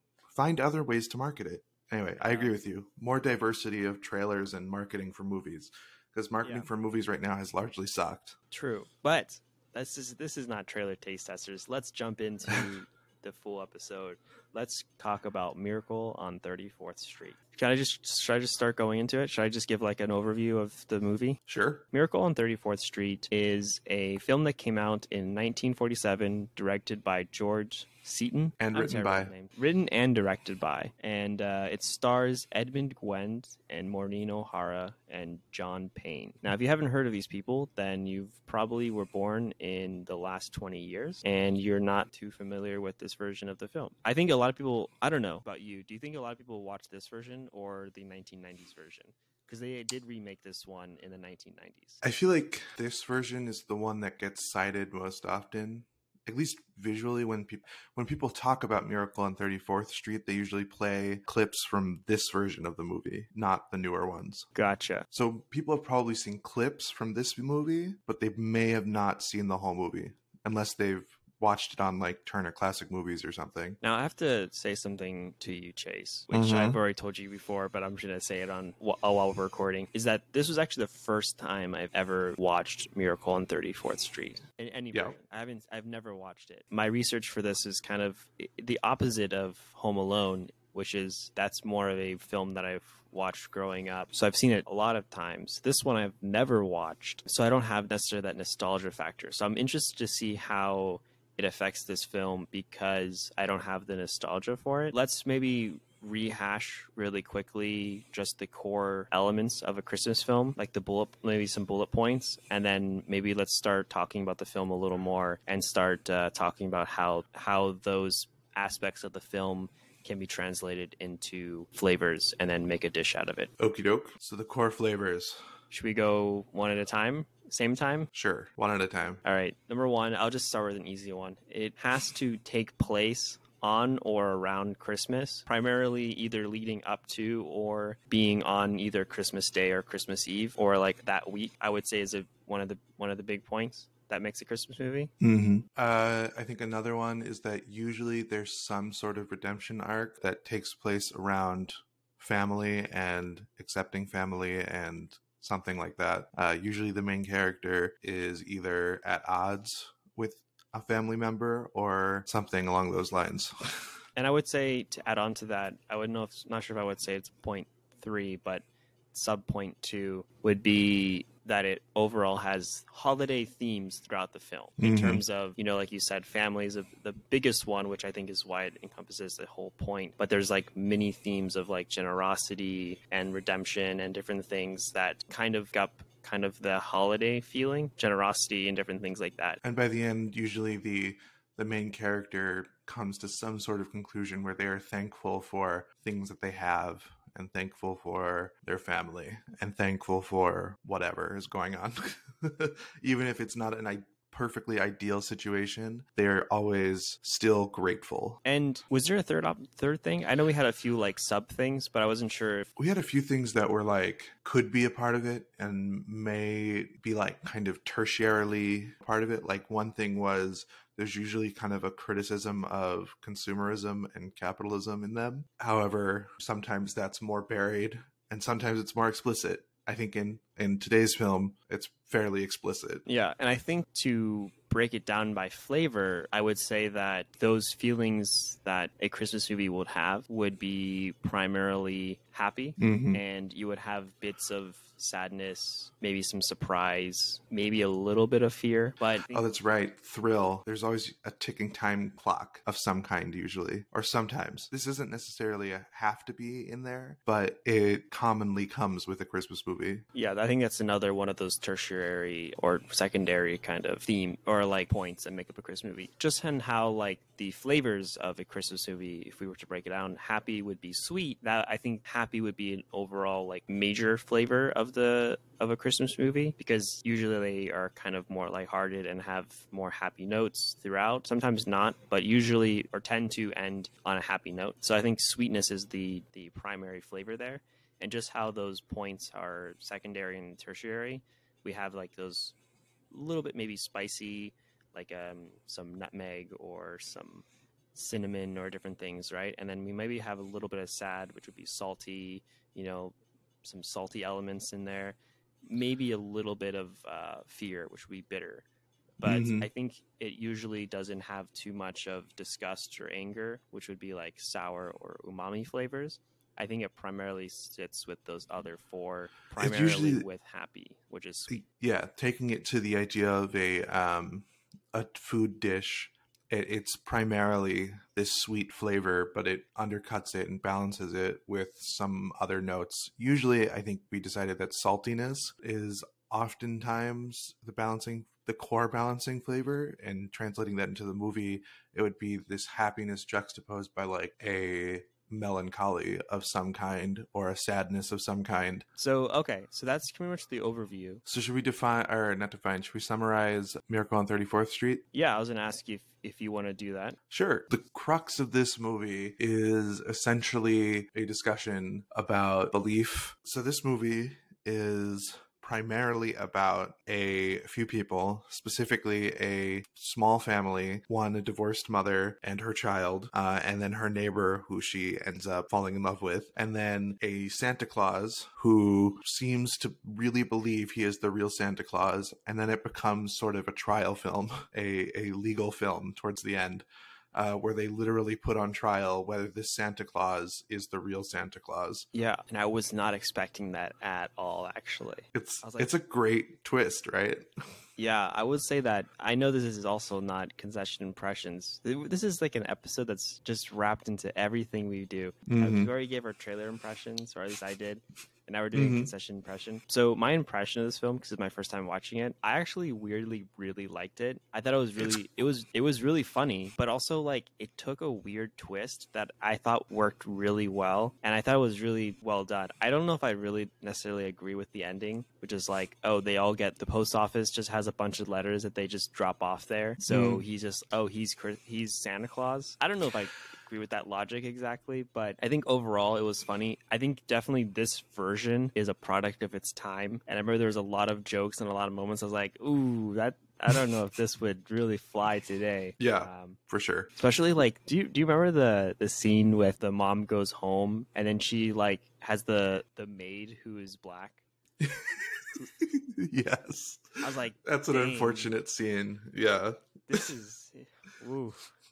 Find other ways to market it. Anyway, I agree with you. More diversity of trailers and marketing for movies. Because marketing Yeah. for movies right now has largely sucked. True, but this is this is not trailer taste testers. Let's jump into the full episode. Let's talk about Miracle on 34th Street. Can I just should I just start going into it? Should I just give like an overview of the movie? Sure. Miracle on 34th Street is a film that came out in 1947, directed by George Seaton, And I'm written by. written and directed by, and uh, it stars Edmund Gwenn and Maureen O'Hara and John Payne. Now, if you haven't heard of these people, then you've probably were born in the last 20 years, and you're not too familiar with this version of the film. I think a lot of people. I don't know about you. Do you think a lot of people watch this version or the 1990s version? Because they did remake this one in the 1990s. I feel like this version is the one that gets cited most often. At least visually, when people when people talk about Miracle on 34th Street, they usually play clips from this version of the movie, not the newer ones. Gotcha. So people have probably seen clips from this movie, but they may have not seen the whole movie unless they've watched it on like Turner Classic Movies or something. Now I have to say something to you, Chase, which Mhm. I've already told you before, but I'm just gonna say it on wh- while we're recording. Is that this was actually the first time I've ever watched Miracle on 34th Street in any Yeah. version. I haven't. I've never watched it. My research for this is kind of the opposite of Home Alone, which is that's more of a film that I've watched growing up. So I've seen it a lot of times. This one I've never watched, so I don't have necessarily that nostalgia factor. So I'm interested to see how it affects this film because I don't have the nostalgia for it. Let's maybe rehash really quickly just the core elements of a Christmas film, like the bullet, maybe some bullet points, and then maybe let's start talking about the film a little more and start uh, talking about how how those aspects of the film can be translated into flavors and then make a dish out of it. Okie doke. So the core flavors. Should we go one at a time? Same time? Sure, one at a time. All right. Number one, I'll just start with an easy one. It has to take place on or around Christmas, primarily either leading up to or being on either Christmas Day or Christmas Eve or like that week. I would say is a, one of the one of the big points that makes a Christmas movie. Mm-hmm. Uh, I think another one is that usually there's some sort of redemption arc that takes place around family and accepting family and something like that. Uh, usually the main character is either at odds with a family member or something along those lines. And I would say to add on to that, I wouldn't know if not sure if I would say it's point three, but sub point two would be that it overall has holiday themes throughout the film. In Mhm. terms of you know like you said family is the biggest one which i think is why it encompasses the whole point. But there's like many themes of like generosity and redemption and different things that kind of got kind of the holiday feeling generosity and different things like that. And by the end, usually the the main character comes to some sort of conclusion where they are thankful for things that they have and thankful for their family and thankful for whatever is going on. Even if it's not an I- perfectly ideal situation they're always still grateful. And was there a third op- third thing? I know we had a few like sub things but i wasn't sure if we had a few things that were like could be a part of it and may be like kind of tertiarily part of it. Like one thing was there's usually kind of a criticism of consumerism and capitalism in them. However sometimes that's more buried and sometimes it's more explicit i think in in today's film it's fairly explicit Yeah, and I think to break it down by flavor, I would say that those feelings that a Christmas movie would have would be primarily happy, Mhm. and you would have bits of sadness, maybe some surprise, maybe a little bit of fear. But Oh, that's right. Thrill. There's always a ticking time clock of some kind, usually, or sometimes. This isn't necessarily a have to be in there, but it commonly comes with a Christmas movie. yeah, I think that's another one of those tertiary or secondary kind of theme or like points that make up a Christmas movie. Just in how like the flavors of a Christmas movie, if we were to break it down, happy would be sweet. That I think happy would be an overall like major flavor of the of a Christmas movie because usually they are kind of more lighthearted and have more happy notes throughout. Sometimes not, but usually or tend to end on a happy note. So I think sweetness is the the primary flavor there and just how those points are secondary and tertiary. We have like those little bit maybe spicy, like um, some nutmeg or some cinnamon or different things, right? And then we maybe have a little bit of sad, which would be salty, you know, some salty elements in there. Maybe a little bit of uh, fear, which would be bitter. But Mhm. I think it usually doesn't have too much of disgust or anger, which would be like sour or umami flavors. I think it primarily sits with those other four, primarily usually- with happy, which is The- yeah, taking it to the idea of a um, a food dish, it, it's primarily this sweet flavor, but it undercuts it and balances it with some other notes. Usually, I think we decided that saltiness is oftentimes the balancing, the core balancing flavor, and translating that into the movie, it would be this happiness juxtaposed by like a melancholy of some kind or a sadness of some kind. so okay. So that's pretty much the overview. So should we define or not define? Should we summarize Miracle on 34th Street? Yeah, I was gonna ask you if, if you want to do that. Sure. The crux of this movie is essentially a discussion about belief. So this movie is primarily about a few people, specifically a small family, one a divorced mother and her child, uh, and then her neighbor who she ends up falling in love with, and then a Santa Claus who seems to really believe he is the real Santa Claus, and then it becomes sort of a trial film, a, a legal film towards the end uh, where they literally put on trial whether this Santa Claus is the real Santa Claus. Yeah, and I was not expecting that at all. Actually, It's like- it's a great twist, right? yeah, I would say that. I know this is also not concession impressions. This is like an episode that's just wrapped into everything we do. Uh, Mhm. We already gave our trailer impressions, or at least I did. And now we're doing Mhm. concession impression. So my impression of this film, because it's my first time watching it, I actually weirdly really liked it. I thought it was really, it was, it was really funny, but also like it took a weird twist that I thought worked really well, and I thought it was really well done. I don't know if I really necessarily agree with the ending, which is like, oh, they all get the post office just has a bunch of letters that they just drop off there. So Mm. he's just, oh, he's he's Santa Claus. I don't know if I agree with that logic exactly, but I think overall it was funny. I think definitely this version is a product of its time. And I remember there was a lot of jokes and a lot of moments I was like, ooh, that I don't know if this would really fly today. Yeah. Um, For sure. especially like do you do you remember the the scene with the mom goes home and then she like has the the maid who is black? yes. I was like, That's an unfortunate scene. Yeah. this is ooh.